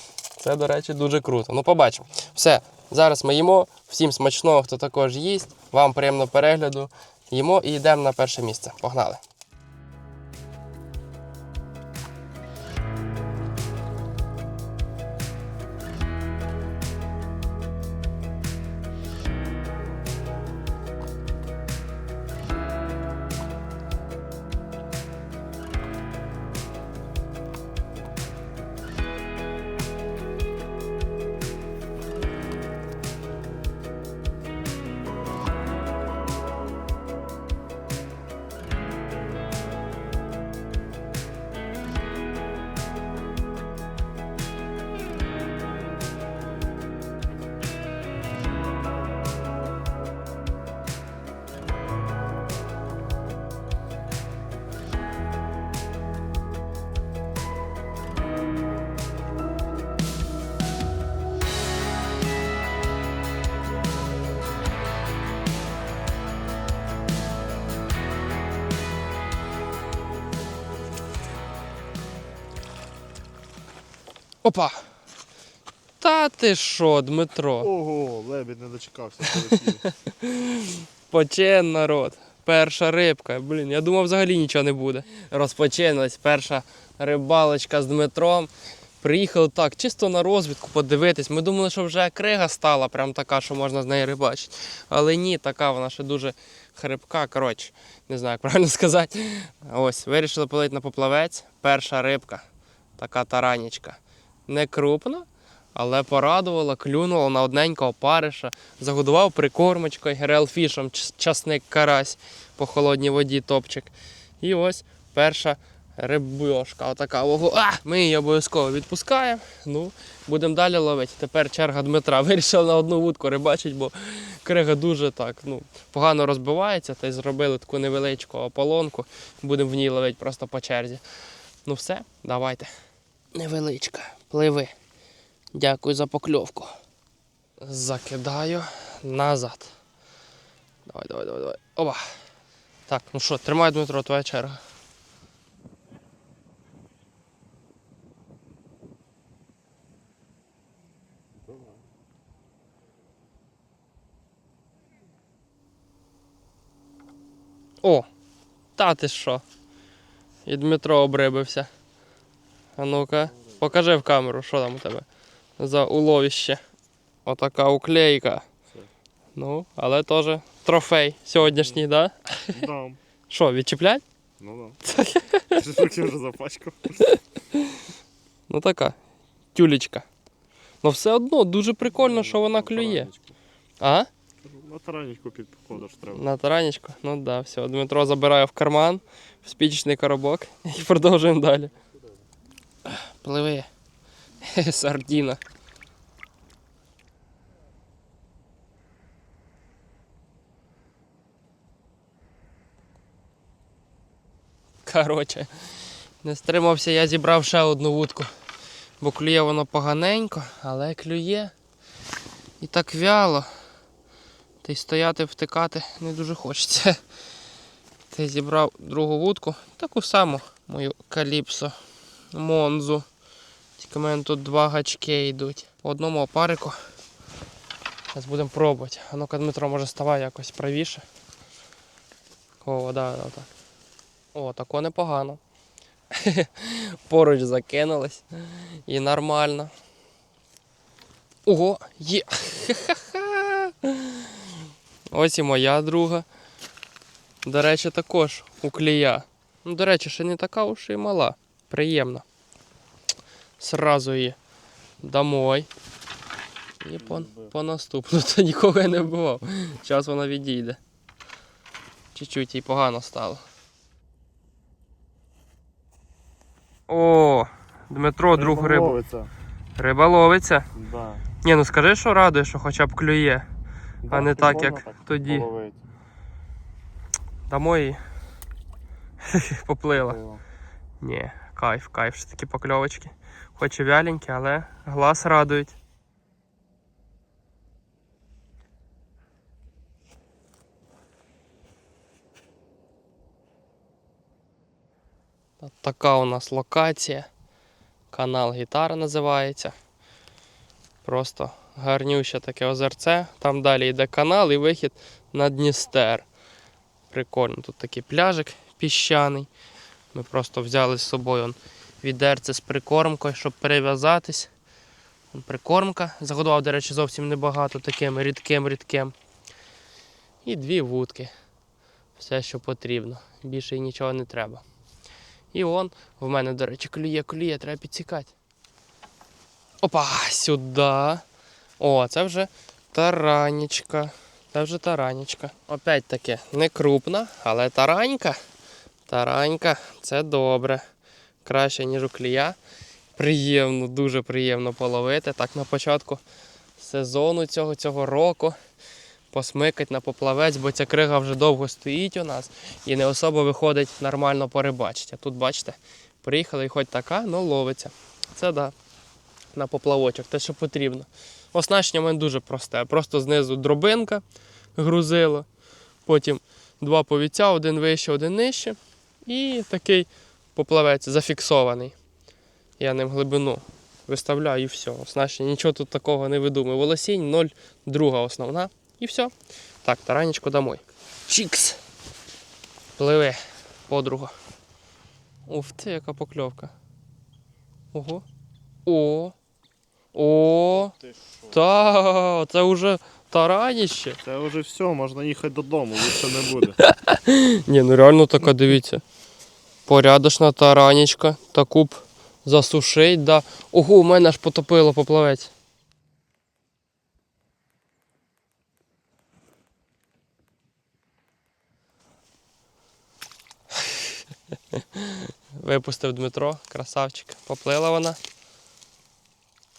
це, до речі, дуже круто. Ну, побачимо. Все, зараз ми їмо. Всім смачного, хто також їсть. Вам приємного перегляду. Їмо і йдемо на перше місце. Погнали! Опа! Та ти що, Дмитро? Ого, лебідь не дочекався. полетів. Почен народ. Перша рибка. Блін, я думав, взагалі нічого не буде. Розпочиналась перша рибалочка з Дмитром. Приїхали так, чисто на розвідку подивитись. Ми думали, що вже крига стала, прям така, що можна з неї рибачити. Але ні, така вона ще дуже хрипка. Коротше, не знаю, як правильно сказати. Ось, вирішили полити на поплавець. Перша рибка, така таранічка. Не крупна, але порадувала, клюнула на одненького париша, загодував прикормочкою, грелфішем, часник карась по холодній воді топчик. І ось перша рибьошка. Отака. Ого. А! Ми її обов'язково відпускаємо. Ну, будемо далі ловити. Тепер черга Дмитра. Вирішив на одну вудку рибачить, бо крига дуже так ну, погано розбивається. Та й зробили таку невеличку ополонку. Будемо в ній ловити просто по черзі. Ну все, давайте. Невеличка, пливи. Дякую за покльовку. Закидаю назад. Давай, давай, давай, давай. Оба. Так, ну що, тримай, Дмитро, твоя черга. О! Та ти що? І Дмитро обрибився. А ну-ка, покажи в камеру, що там у тебе за уловище. Отака уклейка. Це. Ну, але теж трофей сьогоднішній, да? Дам. Що, відчіплять? Ну да. Ти вже запачкав. Ну така. Тюлечка. Ну все одно дуже прикольно, що вона клює. А? На таранічку підходиш треба. На таранечку? Ну так, да, все. Дмитро забирає в карман, в спічний коробок і продовжуємо далі. Пливи. Сардіна. Коротше, не стримався, я зібрав ще одну вудку. Бо клює воно поганенько, але клює. І так вяло. Та й стояти, втикати не дуже хочеться. Та й зібрав другу вудку, таку саму мою каліпсо Монзу. Тільки в мене тут два гачки йдуть. По одному опарику. Зараз будемо пробувати. А ну-ка, Дмитро, може ставай якось правіше. О, да, да, так. О, тако непогано. Поруч закинулись. І нормально. Ого, є. Ось і моя друга. До речі, також у клія. Ну, до речі, ще не така уж і мала. Приємна. Сразу її домой. І по, по наступну, то нікого я не вбивав. Зараз вона відійде. Чуть-чуть їй погано стало. О, Дмитро, друг. Ловиться. Риба ловиться. Да. Ні, ну скажи, що радує, що хоча б клює, а не так, як тоді. половити. Дамо її. Поплила. Ні, кайф, кайф, що такі покльовочки. Хоч і вяленькі, але глаз радують. От така у нас локація. Канал Гітара називається. Просто гарнюще таке озерце. Там далі йде канал і вихід на Дністер. Прикольно, тут такий пляжик піщаний. Ми просто взяли з собою відерце з прикормкою, щоб перев'язатись. Прикормка. Загодував, до речі, зовсім небагато, таким рідким-рідким. І дві вудки. Все, що потрібно. Більше і нічого не треба. І он, в мене, до речі, клює, клює, треба підсікати. Опа, сюди. О, це вже таранічка. Це вже таранічка. Опять таки, не крупна, але таранька. Таранька, це добре. Краще, ніж у клія. Приємно, дуже приємно половити. Так на початку сезону цього, цього року. Посмикать на поплавець, бо ця крига вже довго стоїть у нас і не особо виходить нормально порибачити. Тут, бачите, приїхали і хоч така, але ловиться. Це да. На поплавочок, те, що потрібно. Оснащення в мене дуже просте. Просто знизу дробинка, грузило, потім два повіця, один вище, один нижче. І такий поплавець зафіксований. Я ним глибину виставляю і все. Оснащення, нічого тут такого не видумаю. Волосінь 0,2 основна. І все. Так, таранечку домой. Чікс. Пливи, подруга. Уф ти, яка покльовка. Ого. О. О. Та, це вже тараніще. Це вже все, можна їхати додому, лучше не буде. Ні, ну реально така, дивіться. Порядочна таранічка. Таку б засушить, да. Ого, у мене аж потопило поплавець. Випустив Дмитро, красавчик. Поплила вона.